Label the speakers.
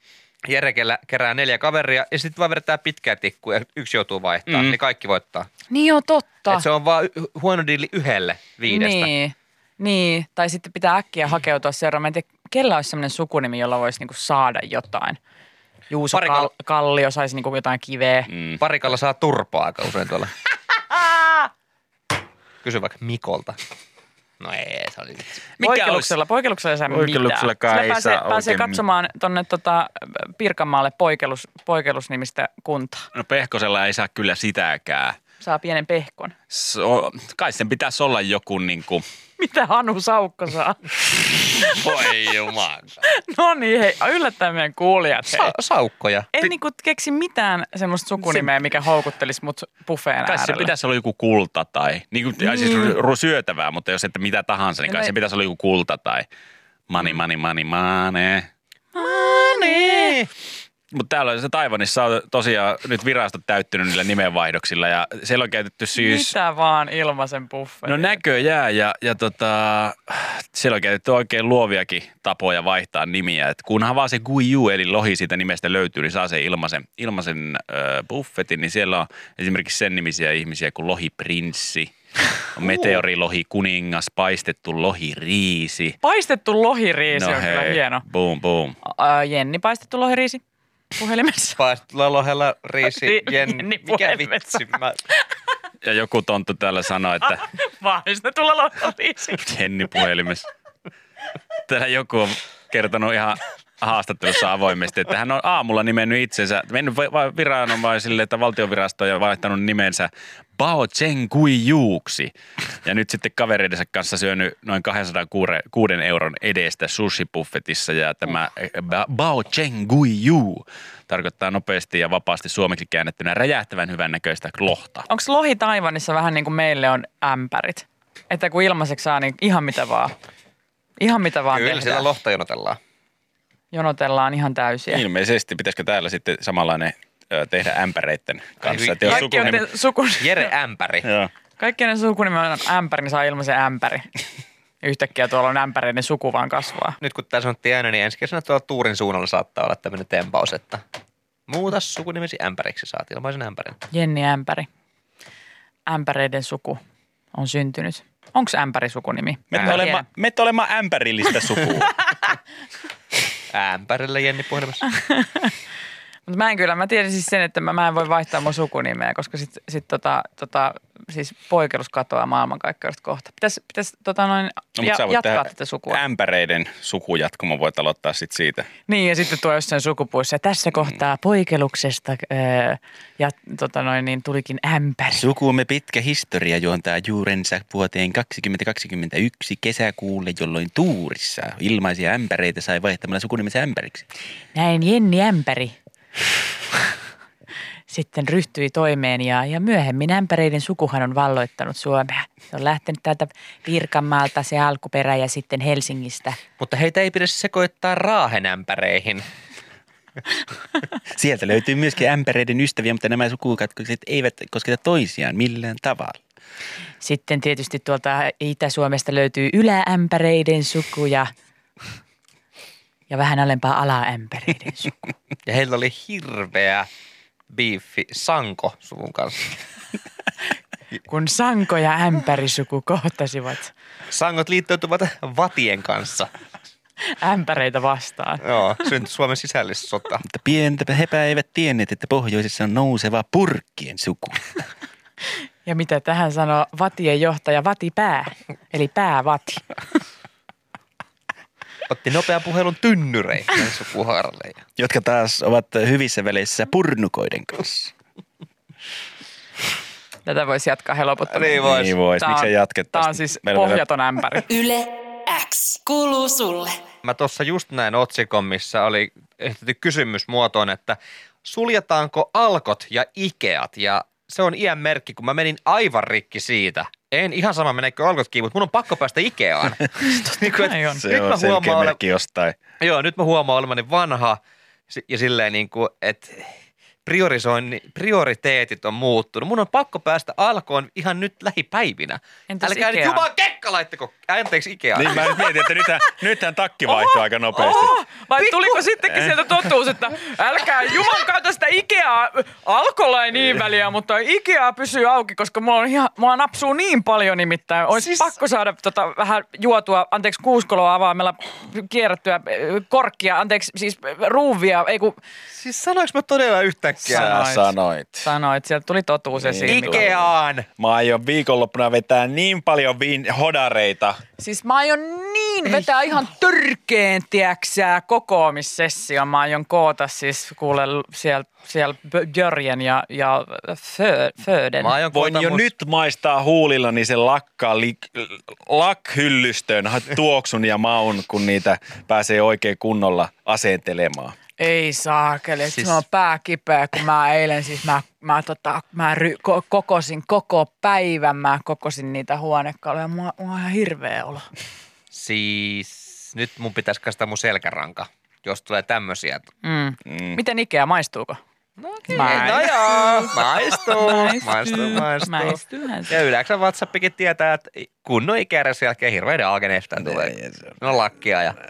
Speaker 1: Jere kellä- kerää neljä kaveria ja sitten vaan vedetään pitkää tikkua ja yksi joutuu vaihtamaan,
Speaker 2: Mm.
Speaker 1: mm. niin kaikki voittaa.
Speaker 3: Niin joo, totta.
Speaker 1: Et se on vaan y- huono diili yhdelle viidestä.
Speaker 3: Niin. niin, tai sitten pitää äkkiä hakeutua seuraamaan. Mä en tiedä, kellä olisi sellainen sukunimi, jolla voisi niinku saada jotain. Juuso
Speaker 1: Pari
Speaker 3: Kal-
Speaker 1: kal-
Speaker 3: Kallio saisi niinku jotain kiveä.
Speaker 2: Mm.
Speaker 1: Parikalla saa turpaa aika usein tuolla. Kysy vaikka Mikolta. No ei, se oli
Speaker 3: Poikelluksella, poikelluksella ei saa
Speaker 2: Poikelluksella
Speaker 3: mitään.
Speaker 2: kai
Speaker 3: Sillä
Speaker 2: ei
Speaker 3: pääsee,
Speaker 2: saa
Speaker 3: pääsee
Speaker 2: oikein
Speaker 3: katsomaan tuonne tota, Pirkanmaalle poikellus, poikellusnimistä kuntaa.
Speaker 2: No Pehkosella ei saa kyllä sitäkään.
Speaker 3: Saa pienen pehkon.
Speaker 2: So, kai sen pitäisi olla joku niinku...
Speaker 3: Mitä Hanu Saukko saa?
Speaker 1: Voi jumala.
Speaker 3: no niin, hei, yllättäen meidän kuulijat. Hei.
Speaker 1: Sa- saukkoja.
Speaker 3: En niinku keksi mitään semmoista sukunimeä, mikä houkuttelisi mut buffeen
Speaker 2: Kai se
Speaker 3: äärelle.
Speaker 2: pitäisi olla joku kulta tai... Niinku, niin. siis
Speaker 3: Niin.
Speaker 2: ru- syötävää, mutta jos että mitä tahansa, niin kai
Speaker 3: No
Speaker 2: se
Speaker 3: ei-
Speaker 2: pitäisi olla joku kulta tai... Mani, mani, mani, mane.
Speaker 3: No niin.
Speaker 2: niin. Mutta täällä se Taivanissa on tosiaan nyt virastot täyttynyt niillä nimenvaihdoksilla ja siellä on käytetty siis...
Speaker 3: Mitä vaan ilmaisen buffetin.
Speaker 2: No näköjään ja, ja tota, siellä on käytetty oikein luoviakin tapoja vaihtaa nimiä. Et kunhan vaan se Guiyu eli lohi siitä nimestä löytyy, niin saa sen ilmaisen, ilmaisen ö, buffetin. Niin siellä on esimerkiksi sen nimisiä ihmisiä kuin lohiprinssi, on meteorilohi kuningas, paistettu lohiriisi.
Speaker 3: Paistettu lohiriisi no on hei. kyllä
Speaker 2: hei,
Speaker 3: hieno.
Speaker 2: Boom, boom.
Speaker 3: Ä, Jenni, paistettu lohiriisi puhelimessa.
Speaker 1: Paistulla lohella riisi,
Speaker 3: Ni-
Speaker 1: Jenni.
Speaker 3: Jenni
Speaker 1: Mikä
Speaker 3: puhelimessa.
Speaker 1: vitsi? Mä...
Speaker 2: Ja joku tonttu täällä sanoi, että
Speaker 3: Paistetulla lohiriisi.
Speaker 2: Jenni puhelimessa. Täällä joku on kertonut ihan haastattelussa avoimesti, että hän on aamulla nimennyt itsensä, mennyt va- va- viranomaisille, että valtiovirasto ja vaihtanut nimensä Bao Cheng Kui Juuksi. Ja nyt sitten kavereidensa kanssa syönyt noin 206 euron edestä sushipuffetissa ja tämä Ba- Bao Cheng Kui Juu tarkoittaa nopeasti ja vapaasti suomeksi käännettynä räjähtävän hyvän näköistä lohta.
Speaker 3: Onko lohi Taivanissa vähän niin kuin meille on ämpärit? Että kun ilmaiseksi saa, niin ihan mitä vaan. Ihan mitä vaan
Speaker 1: Kyllä,
Speaker 3: tehdään.
Speaker 1: siellä lohta jonotellaan.
Speaker 3: Jonotellaan ihan täysiä.
Speaker 2: Niin, Ilmeisesti pitäisikö täällä sitten samanlainen ö, tehdä ämpäreitten kanssa.
Speaker 1: Ai,
Speaker 2: Että jos
Speaker 3: Kaikki on
Speaker 2: sukunimi...
Speaker 3: te- suku...
Speaker 1: Jere Ämpäri.
Speaker 2: Joo.
Speaker 3: Kaikki ne sukunimi on ämpäri, niin saa ilmaisen ämpäri. Yhtäkkiä tuolla on ämpäreiden niin suku vaan kasvaa.
Speaker 1: Nyt kun tämä sanottiin ääneen, niin ensi kesänä tuolla Tuurin suunnalla saattaa olla tämmöinen tempaus, että muuta sukunimesi Ämpäriksi saat ilmaisen Ämpärin.
Speaker 3: Jenni Ämpäri. Ämpäreiden suku on syntynyt. Onko ämpäri sukunimi?
Speaker 2: Mette
Speaker 3: Mä
Speaker 2: olemaan,
Speaker 3: tiedän.
Speaker 2: mette olemaan ämpärillistä sukua. No,
Speaker 1: Ämpärillä Jenni puhelimessa.
Speaker 3: Mutta mä en kyllä, mä tiedän siis sen, että mä, mä en voi vaihtaa mun sukunimeä, koska sit, sit tota, tota, siis poikeus katoaa maailmankaikkeudesta kohta. Pitäis, pitäis tota noin, ja,
Speaker 2: No, mutta sä voit
Speaker 3: jatkaa
Speaker 2: tehdä
Speaker 3: tätä sukua.
Speaker 2: Ämpäreiden sukujatkuma voit aloittaa sit siitä.
Speaker 3: Niin, ja sitten tuo jossain sukupuissa. Ja Tässä kohtaa
Speaker 2: Mm.
Speaker 3: poikeluksesta öö, ja tota noin, niin tulikin ämpäri.
Speaker 2: Sukuumme pitkä historia juontaa juurensa vuoteen 2021 kesäkuulle, jolloin Tuurissa ilmaisia ämpäreitä sai vaihtamalla sukunimensä ämpäriksi.
Speaker 3: Näin Jenni Ämpäri sitten ryhtyi toimeen ja, ja myöhemmin ämpäreiden sukuhan on valloittanut Suomea. Se on lähtenyt täältä Pirkanmaalta se alkuperä ja sitten Helsingistä.
Speaker 1: Mutta heitä ei pidä sekoittaa Raahen ämpäreihin.
Speaker 2: Sieltä löytyy myöskin ämpäreiden ystäviä, mutta nämä sukukatkokset eivät kosketa toisiaan millään tavalla.
Speaker 3: Sitten tietysti tuolta Itä-Suomesta löytyy yläämpäreiden suku ja, ja vähän alempaa alaämpäreiden suku.
Speaker 1: Ja heillä oli hirveä biifi Sanko suvun kanssa.
Speaker 3: Kun sanko ja ämpärisuku kohtasivat
Speaker 1: Sangot liittoutuvat vatien kanssa.
Speaker 3: ämpäreitä vastaan.
Speaker 1: Joo, syntyi Suomen sisällissota.
Speaker 2: Mutta pientä hepä eivät tienneet, että pohjoisessa on nouseva purkkien suku.
Speaker 3: Ja mitä tähän sanoo vatien johtaja Vati Pää, eli Päävati.
Speaker 1: Otti nopean puhelun tynnyreihin sukuhaaralleen.
Speaker 2: jotka taas ovat hyvissä väleissä purnukoiden kanssa.
Speaker 3: Tätä voisi jatkaa helpottomasti.
Speaker 1: Niin vois.
Speaker 2: Niin vois, miksei jatkettaisi.
Speaker 3: Tämä on siis
Speaker 2: Meillä on vielä-
Speaker 3: pohjaton ämpäri.
Speaker 4: Yle X kuuluu sulle.
Speaker 1: Mä tuossa just näin otsikon, missä oli esitetty kysymys muotoon, että suljetaanko alkot ja Ikeat? Ja se on iän merkki, kun mä menin aivan rikki siitä. En ihan sama menekö alkotkin, mutta mun on pakko päästä Ikeaan. niin kuin,
Speaker 3: kai on.
Speaker 1: et
Speaker 2: Se
Speaker 1: nyt
Speaker 2: on
Speaker 1: mä
Speaker 2: selkeä
Speaker 1: huomaan, ole,
Speaker 2: merkki jostain.
Speaker 1: joo, nyt mä huomaan olevani vanha si- ja silleen niin kuin, että priorisoinni, prioriteetit on muuttunut. Mun on pakko päästä alkoon ihan nyt lähipäivinä.
Speaker 3: Entäs
Speaker 1: Älkää nyt
Speaker 3: Ikeaan?
Speaker 1: Jumalan kekka laittako, anteeksi Ikeaan.
Speaker 2: Niin mä nyt mietin, että nythän, nythän takki vaihtuu aika nopeasti.
Speaker 3: Vai tuliko sittenkin sieltä totuus, että älkää juman kautta sitä Ikeaa, alkolla ei niin väliä, mutta Ikea pysyy auki, koska mua, on ihan, mua napsuu niin paljon nimittäin. Olisi siis... pakko saada tota, vähän juotua, anteeksi kuuskoloa avaamella kierrättyä ö, korkkia, anteeksi siis ö, ruuvia, ei kun
Speaker 1: Siis sanoinko mä todella yhtäkkiä?
Speaker 3: Sano. Sanoit.
Speaker 2: sanoit.
Speaker 3: sanoit, sieltä tuli totuus esiin.
Speaker 2: Niin.
Speaker 3: Niin.
Speaker 1: Ikeaan!
Speaker 2: Mä aion viikonloppuna vetää niin paljon viin hodareita.
Speaker 3: Siis mä aion niin vetää ihan törkeen, tiäksää, kokoamissessio. Mä aion koota siis kuule siellä, siellä Björjen ja, ja Fö- Föden.
Speaker 1: Mä aion
Speaker 3: tuota
Speaker 2: Voin
Speaker 1: koota
Speaker 2: jo
Speaker 1: mun-
Speaker 2: nyt maistaa huulillani sen lakkaa li, lakhyllystön tuoksun ja maun, kun niitä pääsee oikein kunnolla asentelemaan.
Speaker 3: Ei saakeli,
Speaker 1: Siis-
Speaker 3: siis... mä oon pää kipeä, kun mä eilen siis mä, mä, tota, mä ry, ko, kokosin koko päivän, mä kokosin niitä huonekaluja. Mua, mua on ihan hirveä olo.
Speaker 1: Siis nyt mun pitäisi kastaa mun selkäranka, jos tulee tämmöisiä.
Speaker 3: Mm. Mm. Miten Ikea, maistuuko?
Speaker 1: No, okay.
Speaker 3: Maistuu.
Speaker 1: no joo, maistuu, No, maistuu, maistuu.
Speaker 3: Maistuu, maistuu.
Speaker 1: Ja yleensä WhatsAppikin tietää, että kunnon ikääressä jälkeen hirveiden alkeneista tulee. No lakkia ja